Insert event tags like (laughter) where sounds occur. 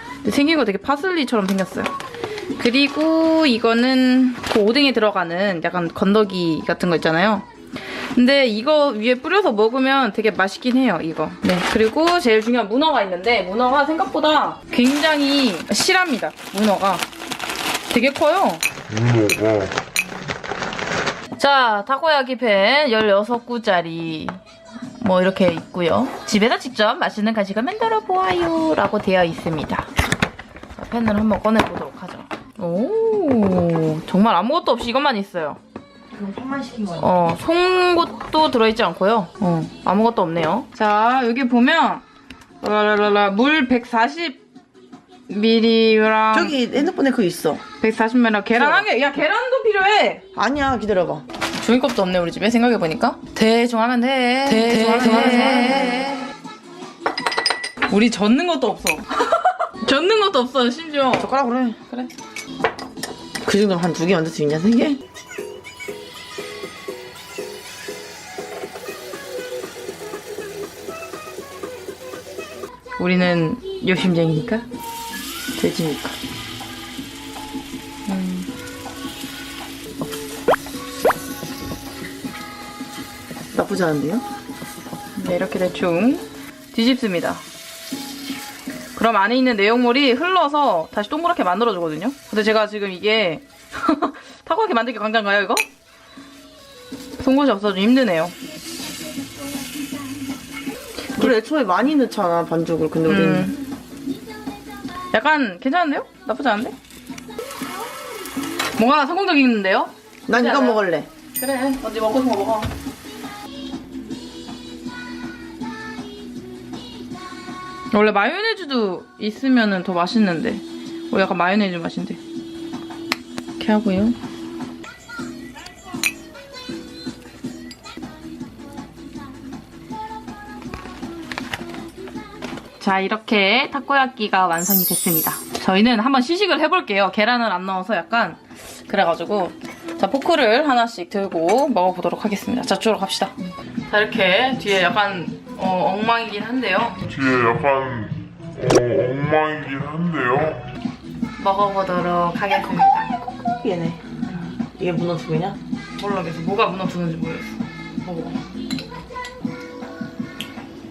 생긴 거 되게 파슬리처럼 생겼어요 그리고 이거는 그 오뎅에 들어가는 약간 건더기 같은 거 있잖아요. 근데 이거 위에 뿌려서 먹으면 되게 맛있긴 해요, 이거. 네. 그리고 제일 중요한 문어가 있는데, 문어가 생각보다 굉장히 실합니다, 문어가. 되게 커요. 문어가 자, 타코야키 팬 16구짜리. 뭐 이렇게 있고요. 집에서 직접 맛있는 간식을 만들어 보아요. 라고 되어 있습니다. 자, 펜을 한번 꺼내보도록 하죠. 오, 정말 아무것도 없이 이것만 있어요. 그럼 판만 시킨 거야. 어, 송곳도 들어있지 않고요. 어, 아무것도 없네요. 자, 여기 보면 라라라라 물 140ml랑 저기 핸드폰에 그거 있어. 140ml 계란 한 개. 야, 계란도 필요해. 아니야, 기다려봐. 종이컵도 없네 우리 집에 생각해 보니까 대충 하면 돼 대충 하면 돼 우리 젓는 것도 없어 (laughs) 젓는 것도 없어 심지어 젓가락으로 해. 그래 그 정도면 한 두 개 만들 수 있냐, 세 개? 우리는 요심쟁이니까 돼지니까. 음. 나쁘지 않은데요? 네, 이렇게 대충 뒤집습니다 그럼 안에 있는 내용물이 흘러서 다시 동그랗게 만들어주거든요 근데 제가 지금 이게 (laughs) 타코야키 만들기 강자인가요 이거? 송곳이 없어서 좀 힘드네요 그래, 애초에 많이 넣잖아, 반죽을. 근데 우리는. 음. 약간 괜찮은데요? 나쁘지 않은데? 뭔가 성공적인데요? 난 이거 않아요? 먹을래. 그래 어디 먹고 싶은 거 먹어 원래 마요네즈도 있으면 더 맛있는데 어, 약간 마요네즈 맛인데 이렇게 하고요 자 이렇게 타코야끼가 완성이 됐습니다. 저희는 한번 시식을 해볼게요. 계란을 안 넣어서 약간 그래가지고. 자 포크를 하나씩 들고 먹어보도록 하겠습니다. 자 쪽으로 갑시다. 자 이렇게 뒤에 약간 어, 엉망이긴 한데요. 뒤에 약간 어, 엉망이긴 한데요. 먹어보도록 하겠습니다. 얘네. 이게 문어 두 개냐? 모르겠어 뭐가 무너지는지 모르겠어. 먹어봐